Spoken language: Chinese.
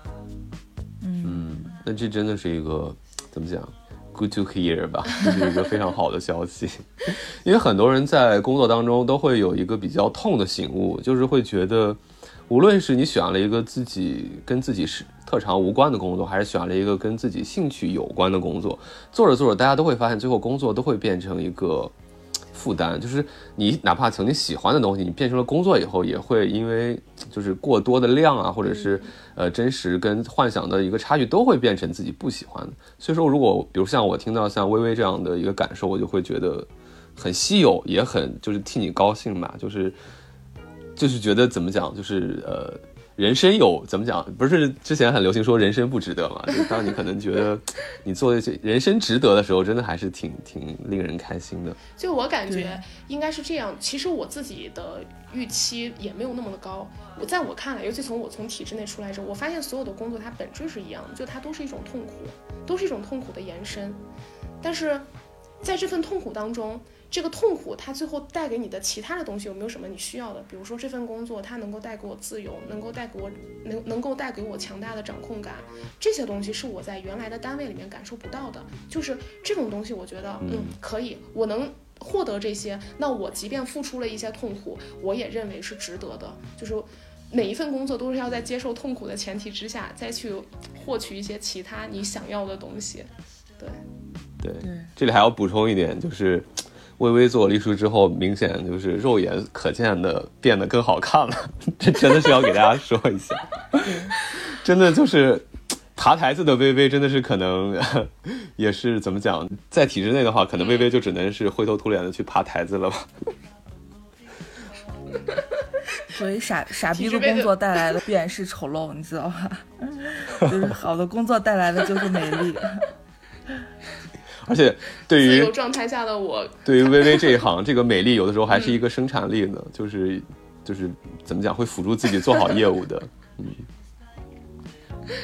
嗯，那这真的是一个怎么讲？Good to hear 吧，这是一个非常好的消息。因为很多人在工作当中都会有一个比较痛的醒悟，就是会觉得，无论是你选了一个自己跟自己是特长无关的工作，还是选了一个跟自己兴趣有关的工作，做着做着，大家都会发现，最后工作都会变成一个。负担就是你哪怕曾经喜欢的东西，你变成了工作以后，也会因为就是过多的量啊，或者是呃真实跟幻想的一个差距，都会变成自己不喜欢的。所以说，如果比如像我听到像微微这样的一个感受，我就会觉得很稀有，也很就是替你高兴吧，就是就是觉得怎么讲，就是呃。人生有怎么讲？不是之前很流行说人生不值得嘛？就当你可能觉得你做一些人生值得的时候，真的还是挺挺令人开心的。就我感觉应该是这样，其实我自己的预期也没有那么的高。我在我看来，尤其从我从体制内出来之后，我发现所有的工作它本质是一样的，就它都是一种痛苦，都是一种痛苦的延伸。但是在这份痛苦当中，这个痛苦它最后带给你的其他的东西有没有什么你需要的？比如说这份工作它能够带给我自由，能够带给我能能够带给我强大的掌控感，这些东西是我在原来的单位里面感受不到的。就是这种东西，我觉得嗯可以，我能获得这些，那我即便付出了一些痛苦，我也认为是值得的。就是每一份工作都是要在接受痛苦的前提之下，再去获取一些其他你想要的东西。对，对，对这里还要补充一点，就是微微做了艺术之后，明显就是肉眼可见的变得更好看了，这真的是要给大家说一下，真的就是爬台子的微微真的是可能也是怎么讲，在体制内的话，可能微微就只能是灰头土脸的去爬台子了吧。所以傻傻逼的的工作带来的必然是丑陋，你知道吧？就是好的工作带来的就是美丽。而且对于自由状态下的我，对于 微微这一行，这个美丽有的时候还是一个生产力呢，就是就是怎么讲，会辅助自己做好业务的。嗯，